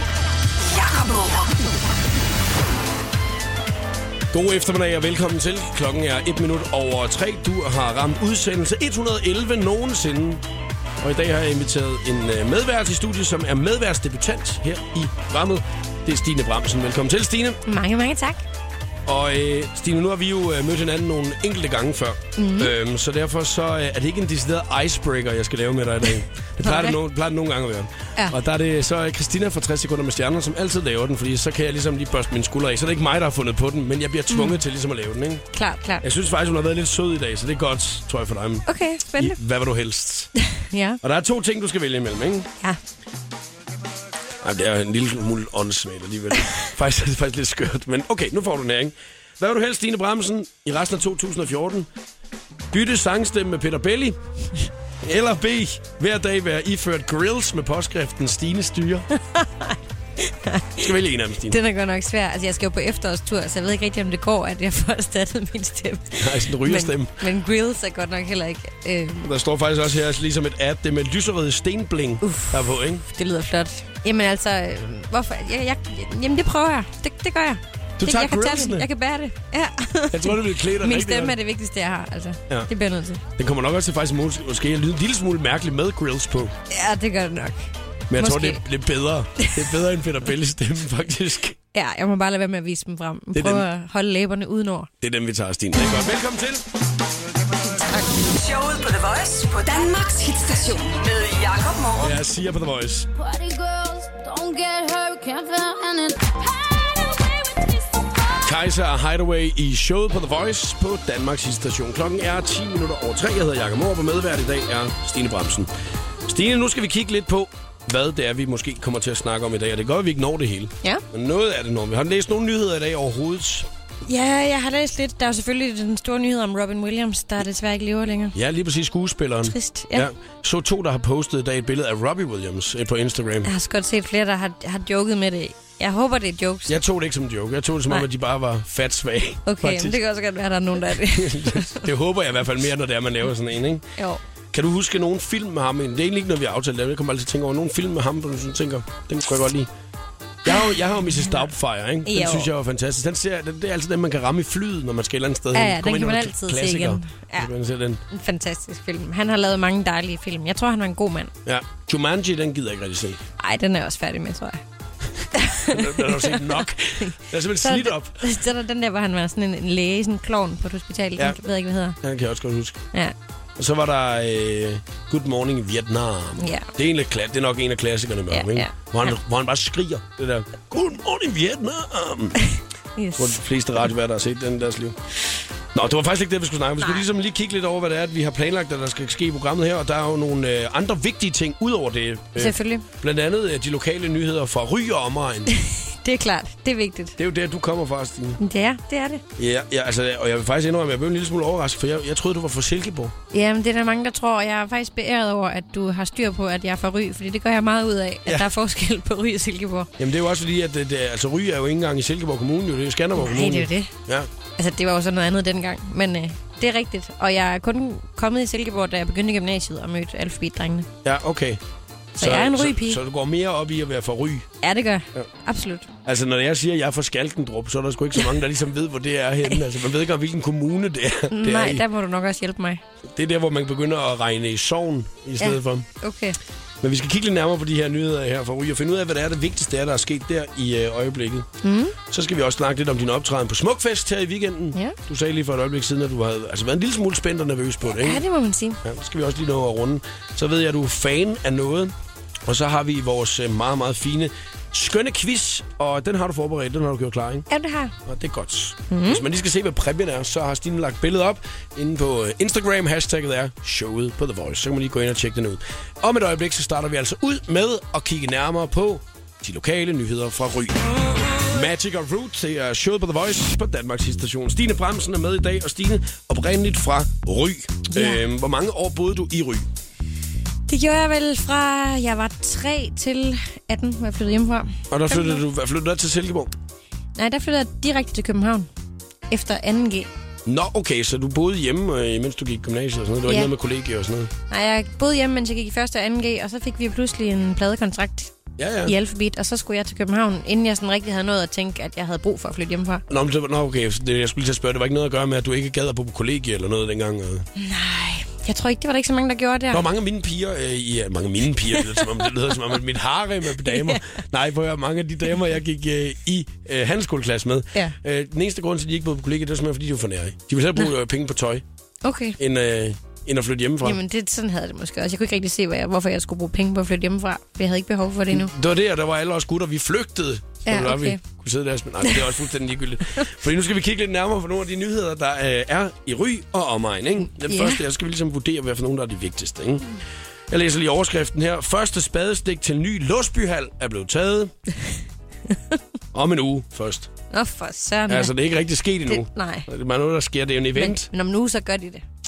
God eftermiddag og velkommen til. Klokken er 1 minut over 3. Du har ramt udsendelse 111 nogensinde. Og i dag har jeg inviteret en øh, medvært i studiet, som er medværtsdebutant her i programmet. Det er Stine Bramsen. Velkommen til, Stine. Mange, mange tak. Og øh, Stine, nu har vi jo øh, mødt hinanden nogle enkelte gange før. Mhm. Mm. Øhm, så derfor så øh, er det ikke en decideret icebreaker, jeg skal lave med dig i dag. Det plejer det, no, Okay. plejer det nogle gange at være. Ja. Og der er det så øh, Christina fra 60 sekunder med stjerner, som altid laver den, fordi så kan jeg ligesom lige børste mine skuldre af. Så er det ikke mig, der har fundet på den, men jeg bliver tvunget mm. til ligesom at lave den, ikke? Klart, klart. Jeg synes faktisk, hun har været lidt sød i dag, så det er godt, tror jeg, for dig. Okay, I, spændende. hvad vil du helst? Ja. Og der er to ting, du skal vælge imellem, ikke? ja. Ej, det er en lille smule åndssvagt alligevel. faktisk er det faktisk lidt skørt, men okay, nu får du næring. Hvad vil du helst, Stine Bramsen, i resten af 2014? Bytte sangstemme med Peter Belli? Eller B. Hver dag være iført grills med påskriften Stine styre? Du skal vælge en af dem, Stine. Den er godt nok svær. Altså, jeg skal jo på efterårstur, så jeg ved ikke rigtig, om det går, at jeg får erstattet min stemme. Nej, sådan en rygerstemme. Men, men grills er godt nok heller ikke... Øh, Der står faktisk også her ligesom et ad, det med lyserøde stenbling Uff. Uff. der er på, ikke? det lyder flot. Jamen altså, øh, hvorfor? Jeg, jeg, jamen, det prøver jeg. Det, det gør jeg. Du det, tager jeg, kan grillsene. det. jeg kan bære det. Ja. Jeg tror, det ville klæde dig Min rigtig stemme godt. er det vigtigste, jeg har. Altså. Ja. Ja. Det bliver jeg nødt til. Den kommer nok også til faktisk mås- måske at lyde en lille smule mærkelig med grills på. Men Ja, det gør det nok. jeg måske. tror, Måske. det er, det er bedre. Det er bedre end Peter Bellis stemme, faktisk. Ja, jeg må bare lade være med at vise dem frem. er Prøv den- at holde læberne udenover. Det er den, vi tager, Stine. Det er godt. Velkommen til. Showet på The Voice på Danmarks hitstation med Jakob Morup. Jeg siger på The Voice. Party girls, don't get hurt, can't feel anything. Kaiser og Hideaway i showet på The Voice på Danmarks station. Klokken er 10 minutter over 3. Jeg hedder Jakob Morup, og medvært i dag er Stine Bramsen. Stine, nu skal vi kigge lidt på, hvad det er, vi måske kommer til at snakke om i dag. Og det gør, at vi ikke når det hele. Ja. Men noget af det når vi. Har du læst nogle nyheder i dag overhovedet? Ja, jeg har læst lidt. Der er jo selvfølgelig den store nyhed om Robin Williams, der desværre ikke lever længere. Ja, lige præcis skuespilleren. Trist, ja. Så to, der har postet i dag et billede af Robbie Williams øh, på Instagram. Jeg har også godt set flere, der har, har joket med det. Jeg håber, det er jokes. Jeg tog det ikke som en joke. Jeg tog det som om, Nej. at de bare var fat svage. okay, men det kan også godt være, at der er nogen, der er det. det... det håber jeg i hvert fald mere, når det er, man laver sådan en, ikke? jo. Kan du huske nogen film med ham? Det er egentlig ikke noget, vi har aftalt. Jeg kommer altid til at tænke over nogen film med ham, hvor du sådan tænker, den kunne jeg godt lide. Jeg har, jo, jeg har jo Mrs. Doubtfire, ikke? Den Jo. synes jeg var fantastisk. Den ser, den, det er altid den, man kan ramme i flyet, når man skal et eller andet sted Ja, hen. ja, den Kom kan ind, man og altid se klassiker. igen. Ja. Så kan man se den. En fantastisk film. Han har lavet mange dejlige film. Jeg tror, han var en god mand. Ja. Jumanji, den gider jeg ikke rigtig se. Ej, den er jeg også færdig med, tror jeg. Den den har du set nok. Den er simpelthen slidt op. Så er der den der, hvor han var sådan en, en læge, sådan en klovn på et hospital. Ja. Ja. Jeg ved ikke, hvad hedder. Den kan jeg også godt huske. Ja. Og så var der øh, Good Morning Vietnam. Ja. Det, er en af, kla- det er nok en af klassikerne med Ja, ham, ikke? ja. Hvor, han, Ja. hvor han bare skriger det der, Good Morning Vietnam. Yes. Hvor de fleste radioværter har set den i deres liv. Nå, det var faktisk ikke det, vi skulle snakke om. Vi skulle Nej. ligesom lige kigge lidt over, hvad det er, at vi har planlagt, at der skal ske i programmet her. Og der er jo nogle øh, andre vigtige ting ud over det. øh, Selvfølgelig. Blandt andet øh, de lokale nyheder fra Ry og omegn. Det er klart. Det er vigtigt. Det er jo der, du kommer fra, Stine. Ja, det er det. Ja, ja, altså, og jeg vil faktisk indrømme, at jeg blev en lille smule overrasket, for jeg, jeg troede, du var fra Silkeborg. Jamen, det er der mange, der tror, og jeg er faktisk beæret over, at du har styr på, at jeg er fra Ry, fordi det gør jeg meget ud af, at Ja. ja. der er forskel på Ry og Silkeborg. Jamen, det er jo også fordi, at det, det, altså, Ry er jo ikke engang i Silkeborg Kommune, jo. det er jo Skanderborg Nej, Kommune. det er jo det. Ja. Altså, det var jo så noget andet dengang, men øh, det er rigtigt. Og jeg er kun kommet i Silkeborg, da jeg begyndte i gymnasiet og mødte alfabetdrengene. Ja, okay. Så, jeg er en rypige. Så, så du går mere op i at være for ry. Ja, det gør jeg. Ja. Ja. Absolut. Altså, når jeg siger, at jeg er fra Skalkendrup, så er der sgu ikke så mange, der ligesom ved, hvor det er henne. Altså, man ved ikke, om hvilken kommune det er. Det, er Nej, i. der må du nok også hjælpe mig. det er der, hvor man begynder at regne i sovn i stedet ja. for. Okay. Men vi skal kigge lidt nærmere på de her nyheder her for Ry og finde ud af, hvad det er det vigtigste, er, der er sket der i øh, øjeblikket. Mm. Så skal vi også snakke lidt om din optræden på Smukfest her i weekenden. Ja. Du sagde lige for et øjeblik siden, at du havde altså, været en lille smule spændt og nervøs på det, ikke? Ja, det må man sige. Ja, det skal vi også lige nå at runde. Så ved jeg, at du er fan af noget. Og så har vi vores øh, meget, meget fine, skønne quiz. Og den har du forberedt, den har du gjort klar, ikke? Ja, det har jeg. Og det er godt. Mm-hmm. Hvis man lige skal se, hvad præmien er, så har Stine lagt billedet op inde på øh, Instagram. Hashtagget er showet på The Voice. Så kan man lige gå ind og tjekke den ud. Om et øjeblik, så starter vi altså ud med at kigge nærmere på de lokale nyheder fra Ry. Magic og Root, det er showet på The Voice på Danmarks station. Stine Bremsen er med i dag, og Stine, oprindeligt fra Ry. Ja. Øhm, hvor mange år boede du i Ry? Det gjorde jeg vel fra, jeg var 3 til 18, hvor jeg flyttede hjemmefra. Og der flyttede du, flyttede du til Silkeborg? Nej, der flyttede jeg direkte til København. Efter 2G. Nå, okay, så du boede hjemme, øh, mens du gik i gymnasiet og sådan noget. Det var ja. Ja. ikke noget med kollegier og sådan noget. Nej, jeg boede hjemme, mens jeg gik i første og 2G, og så fik vi pludselig en pladekontrakt. Ja, ja. i Alphabet, og så skulle jeg til København, inden jeg sådan rigtig havde nået at tænke, at jeg havde brug for at flytte hjemmefra. Nå, men det, var- nå, okay, så det, jeg skulle lige til at spørge, det var ikke noget at gøre med, at du ikke gad at bo på kollegie eller noget dengang? Øh. Nej, jeg tror ikke, det var der ikke så mange, der gjorde Der var der. mange af mine piger, øh, ja, mange af mine piger, det lyder som om, det lyder som om, at mit harem er på damer. Nej, for mange af de damer, jeg gik øh, i øh, handelsskoleklasse med. Ja. Øh, den eneste grund til, at de ikke boede på kollegiet, det var simpelthen, fordi de var for nære. De ville hellere bruge øh, penge på tøj, Okay. end, øh, end at flytte hjemmefra. Jamen, det, sådan havde jeg det måske også. Jeg kunne ikke rigtig se, hvad jeg, hvorfor jeg skulle bruge penge på at flytte hjemmefra. for Jeg havde ikke behov for det endnu. Det var der, der var alle os gutter, vi flygtede. Ja, Ja, okay. okay. vi kunne sidde der, og sm- nej, men det er også fuldstændig ligegyldigt. Fordi nu skal vi kigge lidt nærmere på nogle af de nyheder, der øh, er i Ry og omegn. Ikke? Den Ja. yeah. første, jeg skal vi ligesom vurdere, hvad for nogle, der er de vigtigste. Ikke? Jeg læser lige overskriften her. Første spadestik til ny Låsbyhal er blevet taget. Om en uge først. Nå, for søren. Ja. Altså, det er ikke rigtig sket endnu. Det- nej. Det er bare noget, der sker. Det er jo en event. men, men om nu, så gør de det.